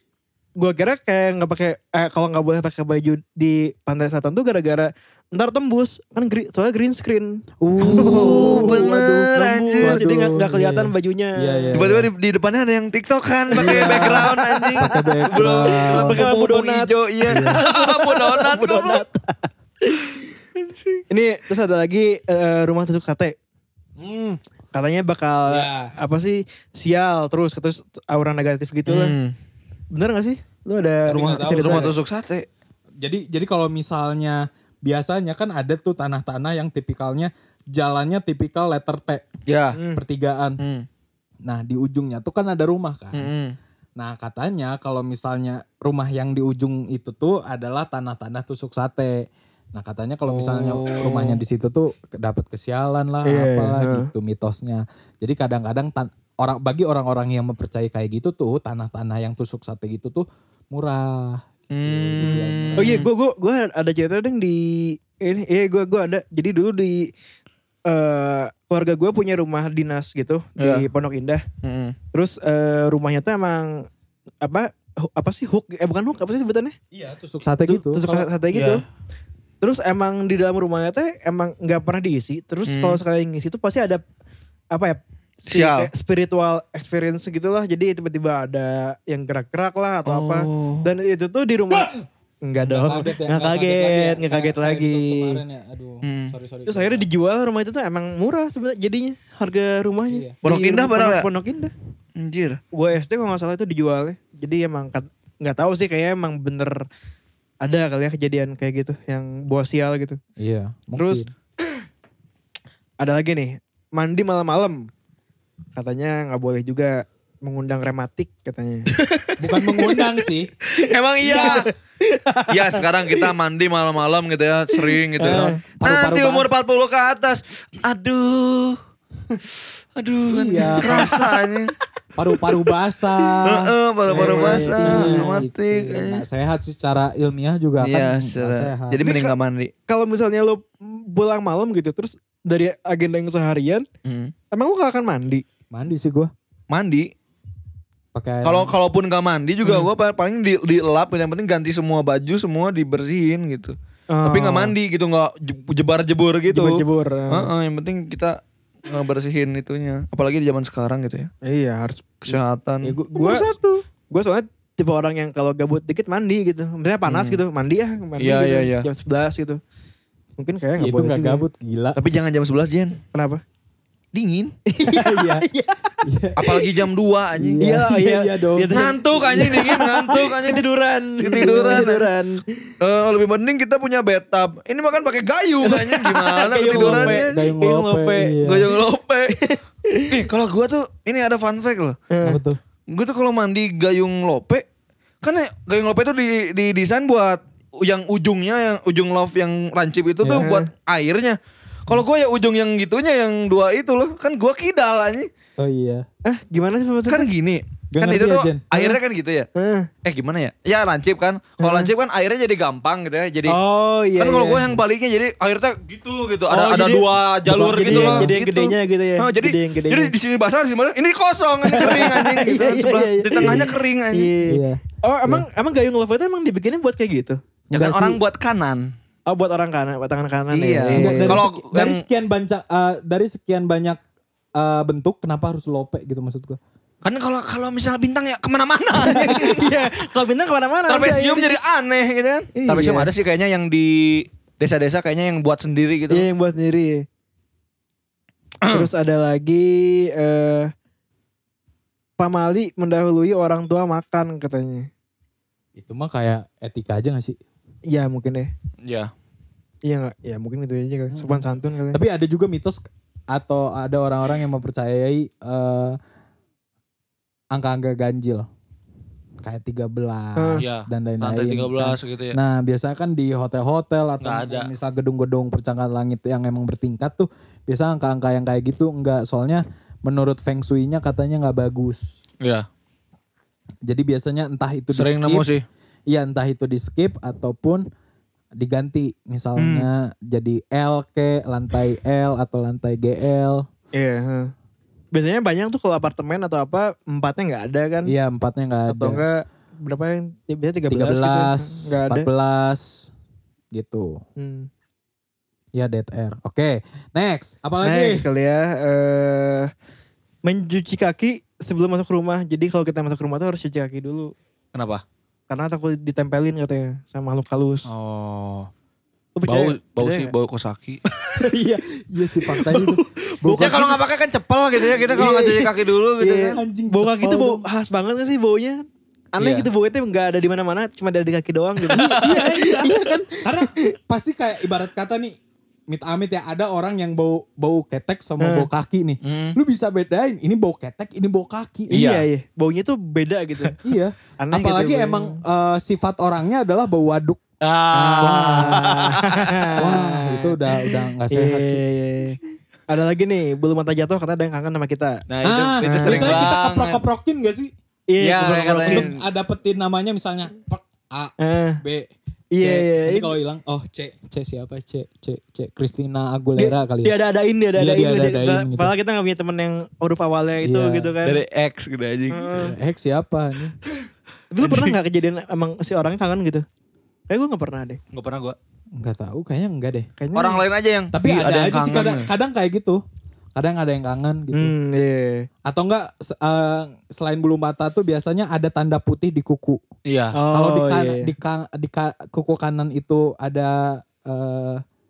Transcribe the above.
Gua kira kayak nggak pakai eh kalau nggak boleh pakai baju di pantai selatan tuh gara-gara ntar tembus kan gri- soalnya green screen. Oh, Uh, bener, anjir. Jadi nggak nggak kelihatan bajunya. Iya, iya. Tiba-tiba di, di depannya ada yang TikTok kan pakai background anjing. Pakai background. Belum Pakai lampu pupuk donat. hijau, iya. Lampu donat. goblok. Ini terus ada lagi eh, rumah tusuk sate. Katanya bakal Hmm. Iya. apa sih sial terus terus aura negatif gitu lah. Hmm. Bener gak sih? Lu ada Rumah, cerita rumah nggak? tusuk sate. Jadi jadi kalau misalnya biasanya kan ada tuh tanah-tanah yang tipikalnya jalannya tipikal letter T, Ya. pertigaan. Hmm. Nah, di ujungnya tuh kan ada rumah kan. Hmm. Nah, katanya kalau misalnya rumah yang di ujung itu tuh adalah tanah-tanah tusuk sate. Nah, katanya kalau misalnya rumahnya di situ tuh ke- dapat kesialan lah Oh. Iya, apalah iya. gitu mitosnya. Jadi kadang-kadang tan- orang bagi orang-orang yang mempercayai kayak gitu tuh tanah-tanah yang tusuk sate gitu tuh murah. Gitu, dibilangnya. Oh iya, gue gua gua ada cerita dong di ini, iya gue gua ada. Jadi dulu di eh keluarga gue punya rumah dinas gitu di Pondok Indah. Hmm. Terus eh, rumahnya tuh emang apa hu- apa sih hook? Eh bukan hook apa sih sebutannya? Iya, tusuk sate gitu. Terus Kalau- sate gitu. Iya. Terus emang di dalam rumahnya teh emang nggak pernah diisi. Terus Hmm. kalau sekali ngisi tuh pasti ada apa ya? si- Sial. kayak spiritual experience gitu lah. Jadi tiba-tiba ada yang gerak-gerak lah atau apa. Oh. Dan itu tuh di rumah Ah! enggak dong. Enggak ya, lagi ya. kaget, enggak kaget Kayak- kayak lagi. Hmm. episode kemarin ya, Aduh, sorry sorry. Terus akhirnya dijual rumah itu tuh emang murah sebenarnya jadinya harga Iya. rumahnya. Pondok Di Indah rumah- padahal ya? Pondok Indah. Anjir. Gue SD kalau nggak salah itu dijualnya. Jadi emang kat- nggak tahu sih kayaknya emang bener ada kali ya kejadian kayak gitu yang bawa sial gitu. Iya. mungkin. Terus ada lagi nih mandi malam-malam katanya nggak boleh juga mengundang rematik katanya. bukan mengundang sih. Emang iya. ya sekarang kita mandi malam-malam gitu ya, sering gitu ya. Eh, Paru-paru Nanti umur 40 ke atas, aduh. Aduh, Iya. rasanya. Paru-paru basah. Heeh, paru-paru Eh, basah, Iya, rematik, gitu. eh. Nggak sehat secara ilmiah juga Iya, kan. nggak sehat. jadi mending gak mandi. Kalau misalnya lo pulang malam gitu terus dari agenda yang seharian Hmm. emang lo gak akan mandi? mandi sih gua Mandi. pakai Kalau kalaupun gak mandi juga Hmm. gua gue paling di, dielap yang penting ganti semua baju semua dibersihin gitu. Tapi Oh. nggak mandi gitu nggak je- jebar-jebur gitu. Jebur-jebur, eh. ya. Heeh, yang penting kita ngebersihin itunya. Apalagi di zaman sekarang gitu ya. Iya harus. Kesehatan. Ya, gue satu. Gue soalnya tipe orang yang kalau gabut dikit mandi gitu. Misalnya panas gitu mandi ya mandi Iya, gitu. iya, iya. Jam 11 gitu. Mungkin kayak nggak Ya, itu boleh nggak juga. gabut gila. Tapi jangan jam 11 Jen. Kenapa? Dingin. Iya. Apalagi jam 2 anjing. Iya, iya, iya dong. Ngantuk anjing dingin ngantuk anjing tiduran. Tiduran. Tiduran. Eh, lebih mending kita punya bathtub. Ini makan pakai gayung anjing gimana Gayung tidurannya. lope. Gayung Gayung lope. lope. Iya. Gayung lope. Nih, kalau gua tuh ini ada fun fact loh. Apa tuh? Gue tuh kalau mandi gayung lope, kan ya, gayung lope tuh di, di desain buat yang ujungnya, yang ujung love yang rancip itu tuh buat airnya. Kalau gue ya ujung yang gitunya yang dua itu loh, kan gue kidal anjing. Oh iya. Ah gimana sih maksudnya? Kan gini, kan Gak itu ngerti ya, tuh Jen. airnya kan gitu ya. Heeh. Eh gimana ya? Ya lancip kan. Kalau lancip kan airnya jadi gampang gitu ya. Jadi Oh iya. kan kalau iya. gue yang baliknya jadi akhirnya gitu gitu ada Oh, ada jadi- dua jalur jadi gitu yang- loh jadi yang gedenya gitu ya, Ah, jadi gede yang gedenya. jadi di sini basah di sini basah. ini kosong ini kering anjing gitu Iya, iya, sebelah iya, iya. di tengahnya kering anjing Iya. Oh emang emang gayung love itu emang dibikinnya buat kayak gitu? ya kan orang buat kanan Oh buat orang kanan, buat tangan kanan Iya. ya. Enggak, dari, Kalau seki- dari yang- sekian banyak eh, dari sekian banyak eh, bentuk kenapa harus lope gitu maksud gua. kan kalau kalau misalnya bintang ya kemana-mana anjing. Iya. Kalau bintang kemana-mana. trapesium jadi aneh gitu kan Iya. trapesium ada sih kayaknya yang di desa-desa kayaknya yang buat sendiri gitu Iya yang buat sendiri. Terus ada lagi eh pamali mendahului orang tua makan katanya. Itu mah kayak etika aja gak sih? Ya mungkin deh. ya Iya nggak? Ya mungkin gitu aja kali. Sopan santun kali. Tapi ada juga mitos atau ada orang-orang yang mempercayai eh, angka-angka ganjil. Kayak 13 Iya, dan lain-lain. gitu ya Nah, biasanya kan di hotel-hotel atau Nggak ada. misal gedung-gedung percangkat langit yang emang bertingkat tuh biasa angka-angka yang kayak gitu enggak soalnya menurut feng shui-nya katanya nggak bagus. ya Jadi biasanya entah itu di skip, sih Iya entah itu di skip ataupun diganti Hmm. misalnya jadi L ke lantai L atau lantai GL. Iya. heeh. Biasanya banyak tuh kalau apartemen atau apa empatnya nggak ada kan? Iya empatnya nggak ada. Atau enggak berapa yang ya, biasanya 13, 13, gitu. Nggak ada. 14 gitu. Hmm. Ya dead air. Oke, next. Apalagi? Next kali ya. eh mencuci kaki sebelum masuk rumah. Jadi kalau kita masuk rumah tuh harus cuci kaki dulu. kenapa Karena takut ditempelin katanya sama makhluk halus. oh Lu percaya nggak? Percaya nggak? bau kosaki Iya, iya sih faktanya itu. Ya kalau nggak pakai kan cepel gitu ya kita kalau nggak cuci kaki dulu gitu Iya. kan. Anjing Bau kaki cepol tuh bau dong. khas banget gak sih baunya? Aneh Iya. gitu baunya tuh gak ada di mana mana cuma ada di kaki doang gitu. Iya, iya, iya kan. Karena pasti kayak ibarat kata nih mit amit ya ada orang yang bau bau ketek sama Hmm. bau kaki nih. Lu bisa bedain ini bau ketek, ini bau kaki. Iya, iya. Baunya tuh beda gitu. Iya. Aneh Apalagi gitu, emang eh, sifat orangnya adalah bau waduk. Ah. Ah. Wah, itu udah udah nggak Iya, sehat iya, sih. iya. Ada lagi nih, belum mata jatuh kata ada yang kangen sama kita. Iya, Nah itu, Ah, itu sering biasanya kita banget. keprok-keprokin gak sih? Iya, keprok-keprok. kayak- Untuk ada petin namanya misalnya pek, A, Eh, B, C. Iya, iya, Nanti iya. kalau hilang, oh C, C siapa? C, C, C. Christina Aguilera kali dia ya. ada adain dia ada Iya, adain. dia ada-adain gitu. Nah, Padahal kita gak punya temen yang huruf awalnya itu Iya. gitu kan. dari X gitu anjing. Hmm. Hex Eh, siapa nih? Tapi lu pernah gak kejadian emang si orangnya kangen gitu? Kayak gue gak pernah deh. Gak pernah gua. Enggak tahu, kayaknya enggak deh. Kayaknya. Orang lain aja yang Tapi "Ih, ada, yang aja sih kangen kadang, ya." kadang kayak gitu. Kadang ada yang kangen gitu. Hmm, iya. Atau enggak se- eh, selain bulu mata tuh biasanya ada tanda putih di kuku. Iya. Oh, Kalau di, kan, iya, iya. di, ka- di ka- kuku kanan itu ada eh,